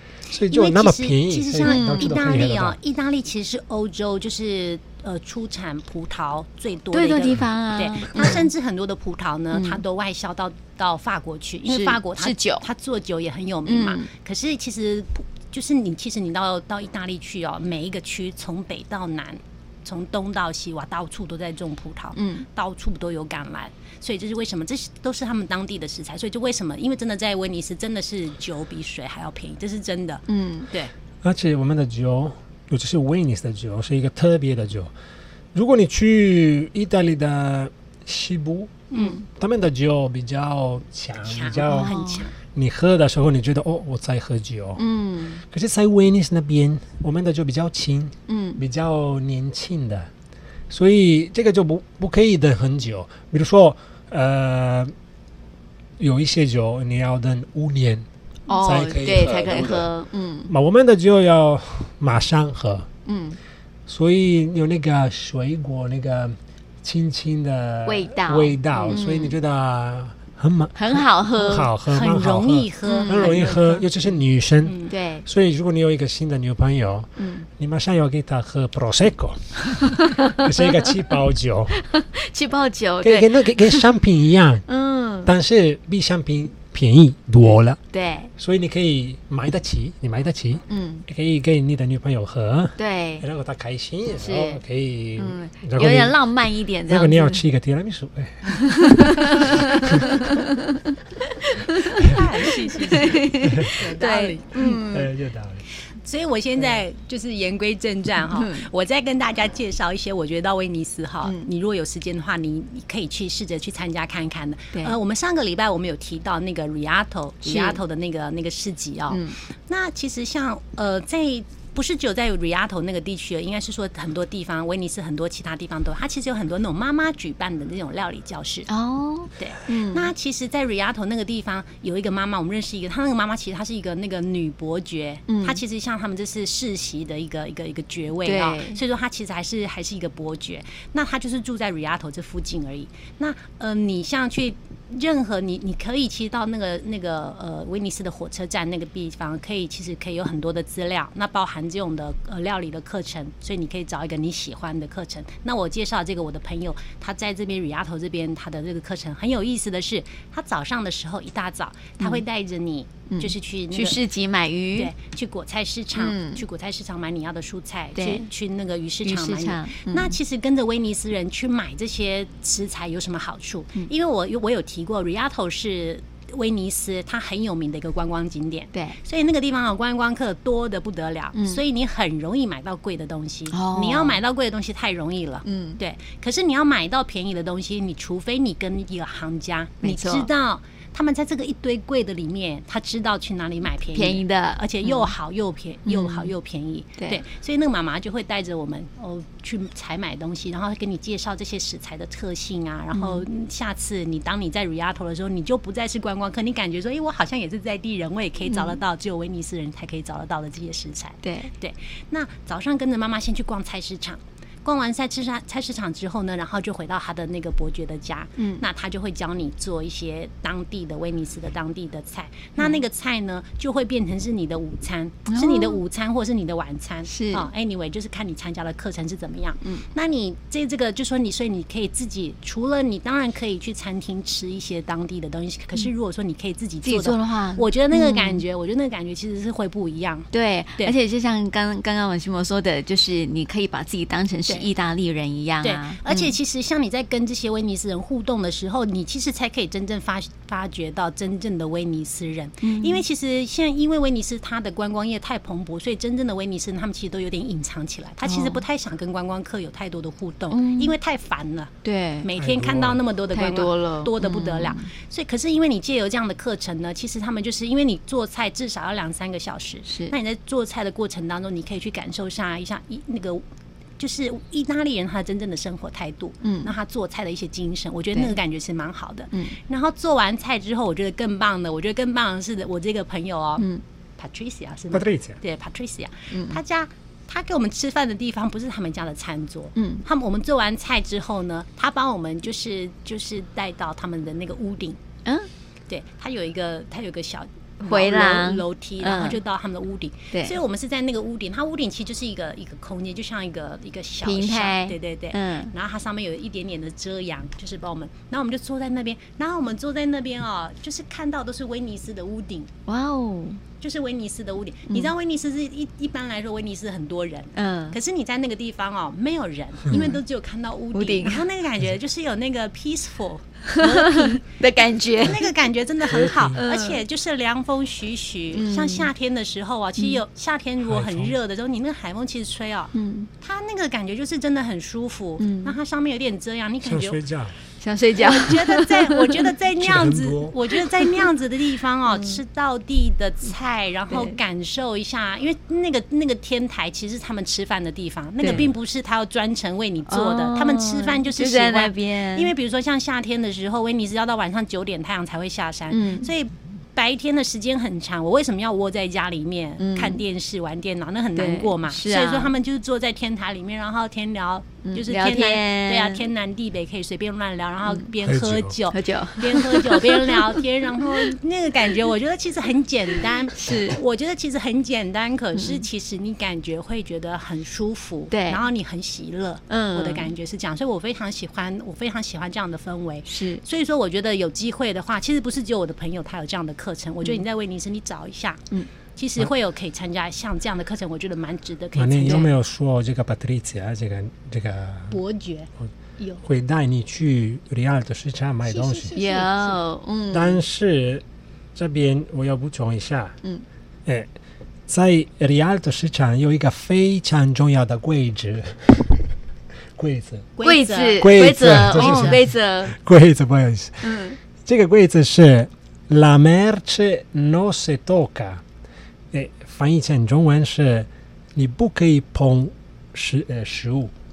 所以因就为那么其实便宜。其实所以像到处意都大可以喝利得啊到，意大利其实是欧洲就是呃出产葡萄最多的对一的个地方啊，对，它甚至很多的葡萄呢，嗯它都外销到到法国去，因是为法国它是酒它做酒也很有名嘛嗯。可是其实葡就是你，其实你到到意大利去哦，每一个区从北到南，从东到西，哇，到处都在种葡萄，嗯，到处都有橄榄，所以这是为什么，这是都是他们当地的食材，所以就为什么，因为真的在威尼斯真的是酒比水还要便宜，这是真啊的。嗯，对，而且我们的酒，尤其是威尼斯的酒，是一个特别的酒。如果你去意大利的西部，嗯，他们的酒比较强，比较强哦很强，你喝的时候，你觉得哦，我在喝酒。嗯，可是，在威尼斯那边，我们的就比较轻，嗯，比较年轻的，所以这个就不不可以等很久。比如说，呃，有一些酒你要等五年，哦才，可以对，喝才可以对不对喝，嗯，嘛，我们的就要马上喝，嗯，所以有那个水果那个清清的味道味道，嗯所以你觉得很满，很好喝，很好喝，很蛮好容喝易，喝，嗯很容易喝，尤其是女生。嗯对，所以，如果你有一个新的女朋友，嗯，你马上要给她喝 prosecco，这是一个气泡酒，气泡酒，跟对，跟那个跟香槟一样，嗯，但是比香槟便宜多了，对，所以你可以买得起，你买得起，嗯，可以给你的女朋友喝，对，然后她开心，是然后可以，嗯，然有后你点浪漫一点，这那个样你要子，吃一个提拉米苏，哎，谢 谢，有道理对，嗯，呃，有道理。所以我现在就是言归正传哈，嗯我再跟大家介绍一些我觉得到威尼斯哈，你如果有时间的话，你你可以去试着去参加看看的。对呃，我们上个礼拜我们有提到那个 Rialto 是 Rialto 的那个那个市集哦，嗯那其实像呃在。不是只有在 Rialto 那个地区，应该是说很多地方，威尼斯很多其他地方都有，它其实有很多那种妈妈举办的那种料理教室。哦，对，嗯那其实，在 Rialto 那个地方有一个妈妈，我们认识一个，她那个妈妈其实她是一个那个女伯爵，嗯她其实像他们这是世袭的一个一个一个爵位啊对，所以说她其实还是还是一个伯爵。那她就是住在 Rialto 这附近而已。那呃，你像去任何你你可以其实到那个那个呃威尼斯的火车站那个地方，可以其实可以有很多的资料，那包含这种的呃料理的课程，所以你可以找一个你喜欢的课程。那我介绍这个我的朋友，他在这边 Rialto 这边他的这个课程很有意思的是，他早上的时候一大早他会带着你、就是去、那去个市集买鱼对，，去果菜市场，嗯去果菜市场买你要的蔬菜，对去去那个鱼市鱼场市买你。场嗯那其实跟着威尼斯人去买这些食材有什么好处？嗯因为我有我有提过，Rialto 是威尼斯它很有名的一个观光景点。对，所以那个地方啊，观光客多的不得了，嗯所以你很容易买到贵的东西。哦你要买到贵的东西太容易了，嗯，对。可是你要买到便宜的东西，你除非你跟一个行家，没你错知道他们在这个一堆贵的里面，他知道去哪里买便宜的便宜的，嗯而且又好又便、又好又便宜，对所以那个妈妈就会带着我们哦去采买东西，然后给你介绍这些食材的特性啊，然后下次你当你在 Rialto 的时候，你就不再是观光客，你感觉说，哎，我好像也是在地人，我也可以找得到，只有威尼斯人才可以找得到的这些食材。对，对，那早上跟着妈妈先去逛菜市场。逛完菜市场菜市场之后呢，然后就回到他的那个伯爵的家，嗯那他就会教你做一些当地的威尼斯的当地的菜，嗯那那个菜呢就会变成是你的午餐，是你的午餐或是你的晚餐，哦是啊、a n y w a y 就是看你参加的课程是怎么样，嗯，那你这这个就说你，所以你可以自己除了你当然可以去餐厅吃一些当地的东西，可是如果说你可以自己嗯自己做做的的话，嗯我觉得那个感觉，我觉得那个感觉其实是会不一样。对，对而且就像刚刚刚王心博说的，就是你可以把自己当成是对意大利人一样对啊，，而且其实像你在跟这些威尼斯人互动的时候，你其实才可以真正发发掘到真正的威尼斯人。嗯因为其实现在因为威尼斯它的观光业太蓬勃，所以真正的威尼斯人他们其实都有点隐藏起来，他其实不太想跟观光客有太多的互动，因为太烦了。对每天看到那么多的太观光多了嗯多的不得了。所以，可是因为你借由这样的课程呢，其实他们就是因为你做菜至少要两三个小时，是那你在做菜的过程当中，你可以去感受下一下一那个。就是意大利人他真正的生活态度，嗯那他做菜的一些精神，我觉得那对个感觉是蛮好的，嗯。然后做完菜之后，我觉得更棒的，我觉得更棒的是我这个朋友哦，嗯哎，Patricia 是吗？ Patrizia. 对，Patricia，嗯他家他给我们吃饭的地方不是他们家的餐桌，嗯，他们我们做完菜之后呢，他帮我们就是就是带到他们的那个屋顶，嗯，对他有一个他有一个小。回楼廊楼梯，嗯然后就到他们的屋顶。对所以我们是在那个屋顶，它屋顶其实就是一个一个空间，就像一个一个小平台小对对对，嗯然后它上面有一点点的遮阳，就是把我们，然后我们就坐在那边，然后我们坐在那边哦，就是看到都是威尼斯的屋顶，哇哦，就是威尼斯的屋顶。你知道威尼斯是一一般来说威尼斯很多人，嗯，可是你在那个地方哦没有人，因为都只有看到屋顶，屋顶然后那个感觉就是有那个 peaceful，的感觉，那个感觉真的很好，和平而且就是凉风徐徐，嗯像夏天的时候啊，其实有夏天如果海很风热的时候，你那个海风其实吹哦，嗯，它那个感觉就是真的很舒服，嗯那它上面有点遮阳，你感像觉睡觉，想睡觉，我觉得在，我觉得在那样吃子很多，我觉得在那样子的地方哦，吃到地的菜，然后嗯对感受一下，因为那个那个天台其实是他们吃饭的地方，那个对并不是他要专程为你做的哦，他们吃饭就是就喜在那欢。边，因为比如说像夏天的时候，威尼斯要到晚上九点太阳才会下山，嗯所以。白天的时间很长，我为什么要窝在家里面、嗯看电视、玩电脑？那很对难过嘛。是啊所以说他们就是坐在天台里面，然后天聊，嗯就是聊天南天对啊，天南地北可以随便乱聊，然后边喝喝酒酒，嗯喝酒，边喝酒边聊天，然 后那个感觉，我觉得其实很简单。是嗯我觉得其实很简单，可是其实你感觉会觉得很舒服，对然后你很喜乐，嗯我的感觉是这样，所以我非常喜欢，我非常喜欢这样的氛围。是所以说，我觉得有机会的话，其实不是只有我的朋友他有这样的课程，我觉得你在威尼斯你找一下，嗯，其实会有可以参加像这样的课程，我觉得蛮值得可那以参你有加。没有说这个 Patrizia 这个这个伯爵有会带你去 Real 的市场买东是是西？有，嗯，但是这边我要补充一下，嗯，哎，在 Real 的市场有一个非常重要的规 则，规则，柜子，柜子这是哦什，么柜子，规则，不好意思，嗯，这个规则是 “la merce no se toca”，哎，翻译成中文是“你不可以碰食呃食物”。